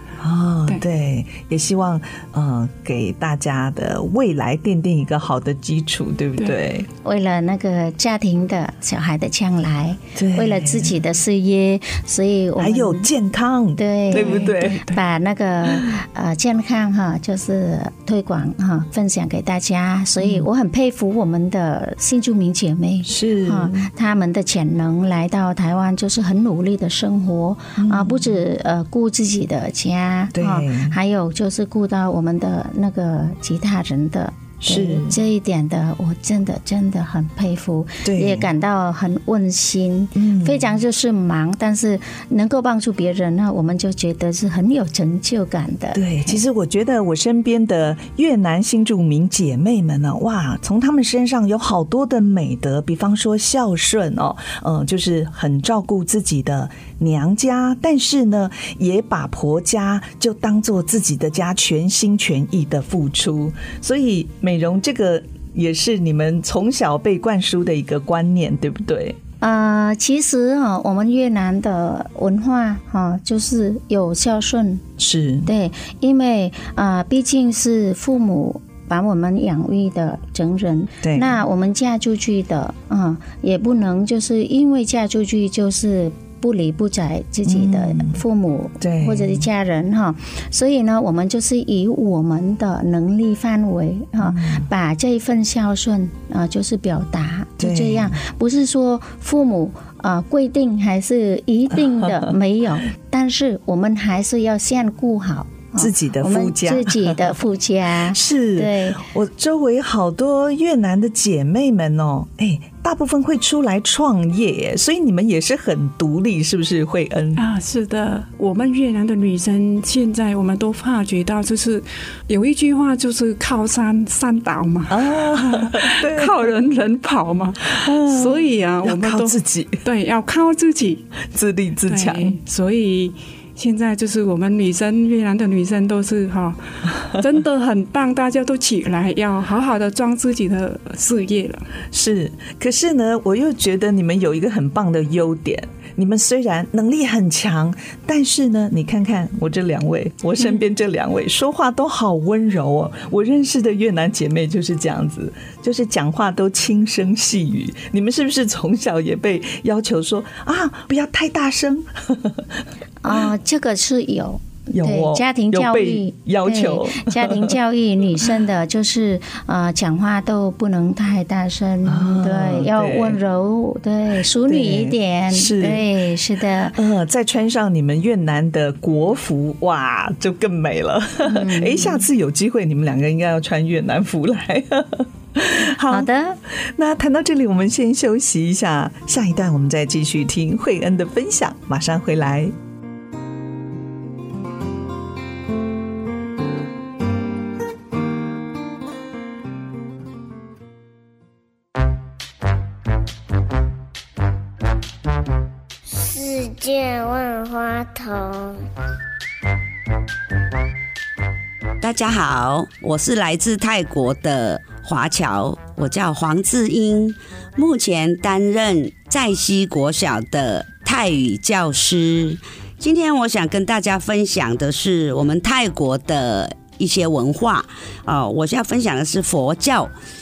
哦，对对，也希望呃给大家的未来奠定一个好的基础，对不对？对，为了那个家庭的小孩的将来，为了自己的事业，所以我们还有健康，对对不对？把那 个呃健康哈，就是推广哈，分享给大嗯家。所以我很佩服我们的新住民姐妹。是啊，他们的潜能来到台湾，就是很努力的生活啊，不止呃顾自己的家，嗯对啊还有就是顾到我们的那个其他人的，对是这一点的，我真的真的很佩服，对也感到很温馨，嗯非常就是忙，但是能够帮助别人，那我们就觉得是很有成就感的。对，其实我觉得我身边的越南新住民姐妹们呢、哇，从她们身上有好多的美德，比方说孝顺哦，呃，就是很照顾自己的娘家，但是呢，也把婆家就当做自己的家，全心全意的付出。所以美容这个也是你们从小被灌输的一个观念，对不对？呃，其实哈、我们越南的文化哈、就是有孝顺，是，对，因为啊、呃毕竟是父母把我们养育的成人，对，那我们嫁出去的，嗯，也不能就是因为嫁出去就是不理不睬自己的父母，嗯对或者是家人哈。所以呢，我们就是以我们的能力范围哈，嗯把这一份孝顺啊、呃就是表达，就对这样，不是说父母。啊，规定还是一 定的没有，但是我们还是要先顾好啊自己的我们夫家，自己的夫家 是，对，我周围好多越南的姐妹们哦，哎，大部分会出来创业耶，所以你们也是很独立，是不是？嗯慧恩啊，是的，我们越南的女生现在我们都发觉到，就是有一句话就是靠山山倒嘛， 啊，对，嗯靠人人跑嘛，所以啊，我要们靠都自己，对要靠自己自立自强。对所以。现在就是我们女生，越南的女生都是哈、真的很棒，大家都起来要好好的装自己的事业了。是，可是呢，我又觉得你们有一个很棒的优点。你们虽然能力很强，但是呢，你看看我这两位，我身边这两位、说话都好温柔哦。我认识的越南姐妹就是这样子，就是讲话都轻声细语。你们是不是从小也被要求说 啊，不要太大声？啊、这个是有。有哦对，家庭有教被育要求，对家庭教育女生的 就是呃，讲话都不能太大声，啊对，要对温柔，对，淑女一点，是对，是的，呃，再穿上你们越南的国服，哇，就更美了。哎、下次有机会，你们两个应该要穿越南服来。好好的。那谈到这里，我们先休息一下，下一段我们再继续听慧恩的分享，马上回来。世界万花筒。大家好，我是来自泰国的华侨，我叫黄志英，目前担任在西国小的泰语教师。今天我想跟大家分享的是我们泰国的一些文化哦、我要分享的是佛教。